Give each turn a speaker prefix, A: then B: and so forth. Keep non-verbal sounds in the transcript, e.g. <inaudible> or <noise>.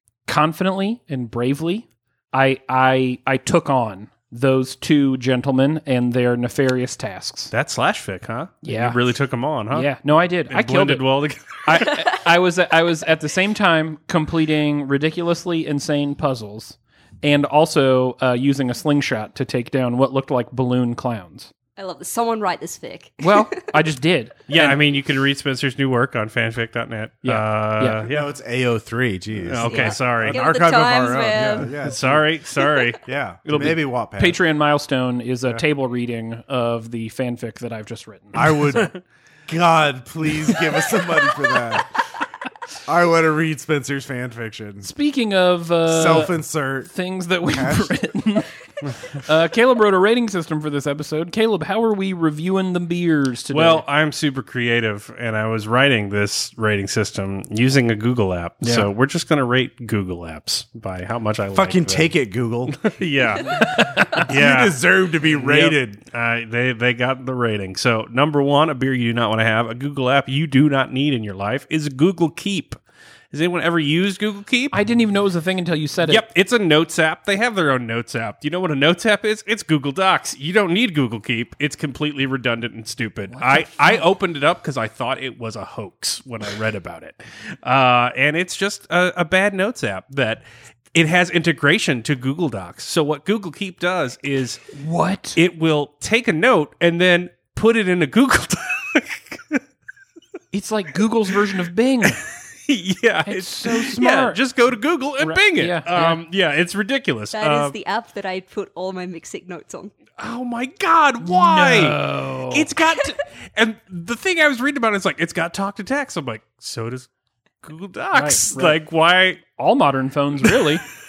A: confidently and bravely I I I took on those two gentlemen and their nefarious tasks.
B: That slash fic, huh?
A: Yeah.
B: You really took him on, huh?
A: Yeah, no, I did. I killed
B: Blended
A: it.
B: well
A: <laughs>
B: together.
A: I, I was I was at the same time completing ridiculously insane puzzles and also uh, using a slingshot to take down what looked like balloon clowns.
C: I love this. Someone write this fic.
A: Well, I just did.
B: Yeah, <laughs> I mean, you can read Spencer's new work on fanfic.net.
A: Yeah.
B: Uh,
D: No, it's AO3. Jeez.
B: Okay, sorry.
C: Get with the times, man.
D: Yeah.
C: <laughs>
D: Yeah.
B: Sorry, sorry.
D: yeah.
B: It'll be-
D: Maybe Wattpad.
A: Patreon milestone is a table reading of the fanfic that I've just written.
B: <laughs>
D: I would. God, please give us some money for that. I want to read Spencer's fan fiction.
A: Speaking of uh,
D: Self-insert.
A: things that we've
B: <laughs>
A: written, uh, Caleb wrote a rating system for this episode. Caleb, how are we reviewing the beers today?
B: Well, I'm super creative, and I was writing this rating system using a Google app. So we're just going to rate Google apps by how much I
D: Fucking
B: like them.
D: take it, <laughs> Google.
B: <laughs>
C: <laughs>
B: yeah,
D: You
B: yeah.
D: deserve to be rated.
B: Yep. Uh, they they got the rating. So number one, a beer you do not want to have, a Google app you do not need in your life is Google Keep. Has anyone ever used Google Keep?
A: I didn't even know it was a thing until you said it.
B: Yep, it's a notes app. They have their own notes app. Do you know what a notes app is? It's Google Docs. You don't need Google Keep. It's completely redundant and stupid. I, I opened it up because I thought it was a hoax when I read about it. Uh, and it's just a, a bad notes app that it has integration to Google Docs. So what Google Keep does is
A: What?
B: it will take a note and then put it in a Google <laughs> Doc.
A: It's like Google's version
B: <laughs>
A: of Bing.
B: yeah,
A: It's so
B: yeah,
A: smart.
B: just go to Google and
A: Right,
B: bing it.
A: yeah, yeah.
B: um, yeah. it's ridiculous.
C: That is
B: Um,
C: the app that I put all my mixing notes on.
B: Oh my God! Why?
A: No.
B: It's got, t- and the thing I was reading about is like it's got talk to text. I'm like, so does Google Docs.
A: Right, right.
B: Like, why?
A: all modern phones,
B: <laughs>
A: really.